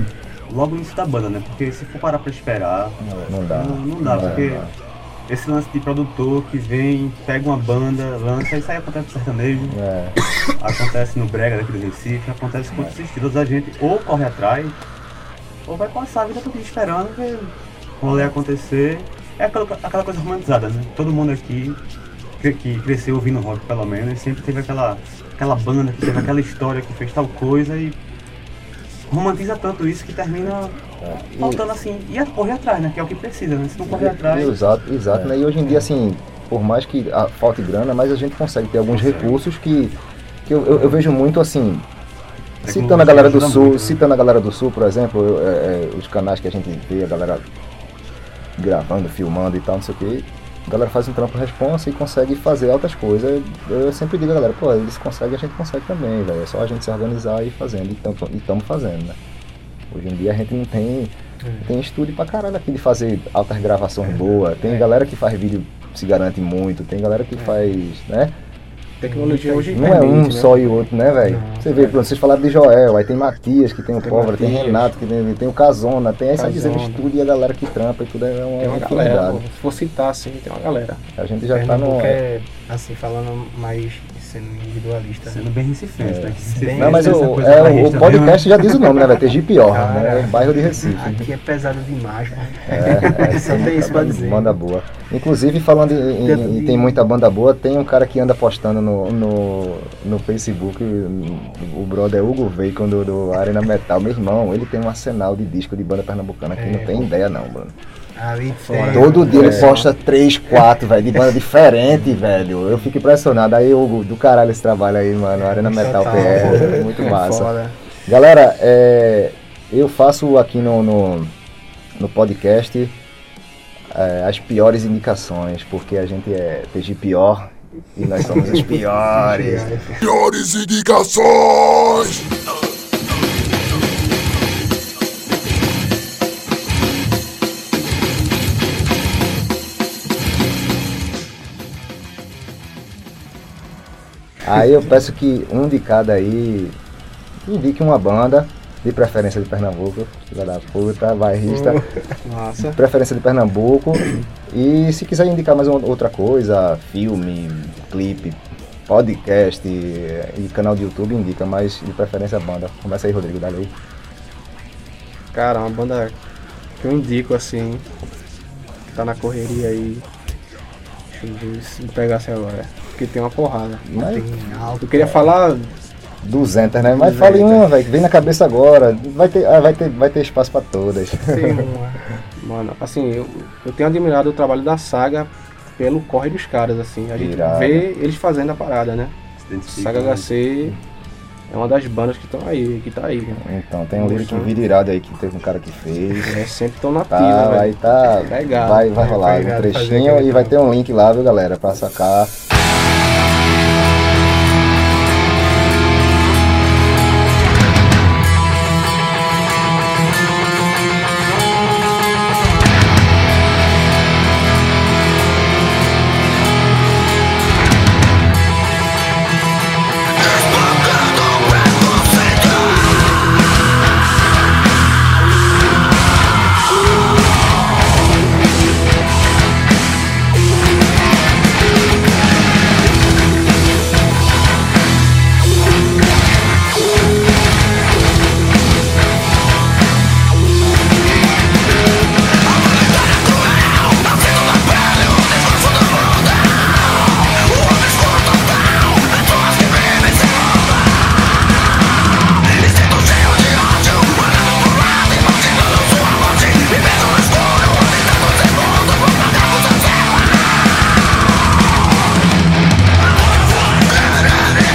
logo no início da banda, né? Porque se for parar pra esperar, Não dá. não, não dá, porque esse lance de produtor que vem, pega uma banda, lança, isso aí acontece no sertanejo, É, acontece no Brega daqui do Recife, acontece com outros estilos, a gente ou corre atrás, ou vai passar a vida toda esperando ver o rolê acontecer. É aquela, aquela coisa romantizada, né? Todo mundo aqui que, que cresceu ouvindo rock pelo menos, sempre teve aquela, aquela banda que teve aquela história que fez tal coisa e romantiza tanto isso que termina faltando assim, e a- correr atrás, né? Que é o que precisa, né? Se não correr atrás. Exato, exato, né? E hoje em dia, assim, por mais que a- falte grana, mas a gente consegue ter alguns recursos que, que eu, eu- eu vejo muito assim. Citando a galera do Sul, né? citando a galera do Sul, por exemplo, eu- é, é, os canais que a gente vê, a galera gravando, filmando e tal, não sei o que, a galera faz um trampo responsa e consegue fazer altas coisas. Eu sempre digo a galera, pô, eles conseguem, a gente consegue também, velho. É só a gente se organizar e ir fazendo, e estamos fazendo, né? Hoje em dia a gente não tem, tem estúdio pra caralho aqui de fazer altas gravações boas. Tem galera que faz vídeo se garante muito, tem galera que faz, né? Tecnologia hoje Não é um né? só e o outro, né, velho? Você vê, pronto, vocês falaram de Joel, aí tem Matias, que tem o Tem Pobre, tem Matias. Renato, que tem, tem o Casona, tem essa dizendo Casona. estúdio e a galera que trampa e tudo é uma, Tem uma galera, pô. se for citar assim, tem uma galera. A gente já tá no. Pernambuco é, assim, falando mais sendo individualista. Sendo bem recifense, né? Que Bem- Não, mas o, é, o- podcast já diz o nome, né, velho? TG Pior, né? Cara, É bairro de Recife. Aqui é pesado demais, mano. É, é, Só tem isso pra dizer. Banda boa. Inclusive, falando em, em- em tem muita banda boa, tem um cara que anda postando no, no, no Facebook, o brother Hugo Bacon do, do Arena Metal. Meu irmão, ele tem um arsenal de disco de banda pernambucana que É, não tem ideia não, Bruno. Ali Fora. Todo dia ele É. posta três, quatro, velho, de banda diferente, velho. Eu fico impressionado. Aí, Hugo, do caralho esse trabalho aí, mano. Arena Metal Total. PR, muito É massa. foda. Galera, é, eu faço aqui no, no, no podcast é, as piores indicações, porque a gente é TG pior e nós somos os piores. Piores indicações! Aí eu peço que um de cada aí indique uma banda, de preferência de Pernambuco, filha da puta, bairrista, Massa. preferência de Pernambuco. E se quiser indicar mais uma- outra coisa, filme, clipe, podcast e canal de YouTube, indica, mas de preferência a banda. Começa aí, Rodrigo, dá aí. Cara, uma banda que eu indico assim, que tá na correria aí. Deixa eu ver se me pegasse agora. Porque tem uma porrada. Mas Tem alto. Eu queria falar 200, né? Mas fale uma, velho, que vem na cabeça agora. Vai ter, ah, vai ter, vai ter espaço pra todas. Tem uma. Mano, assim, eu, eu tenho admirado o trabalho da saga pelo corre dos caras, assim. A gente Irado. vê eles fazendo a parada, né? Saga né? HC é uma das bandas que estão aí, que tá aí, né? Então, tem um lyric vídeo irado aí que teve um cara que fez. É, sempre estão na Tá, pila, vai velho. tá. Legal. Vai, vai Vai, rolar vai um trechinho e vai ter um link lá, viu, galera? Pra sacar.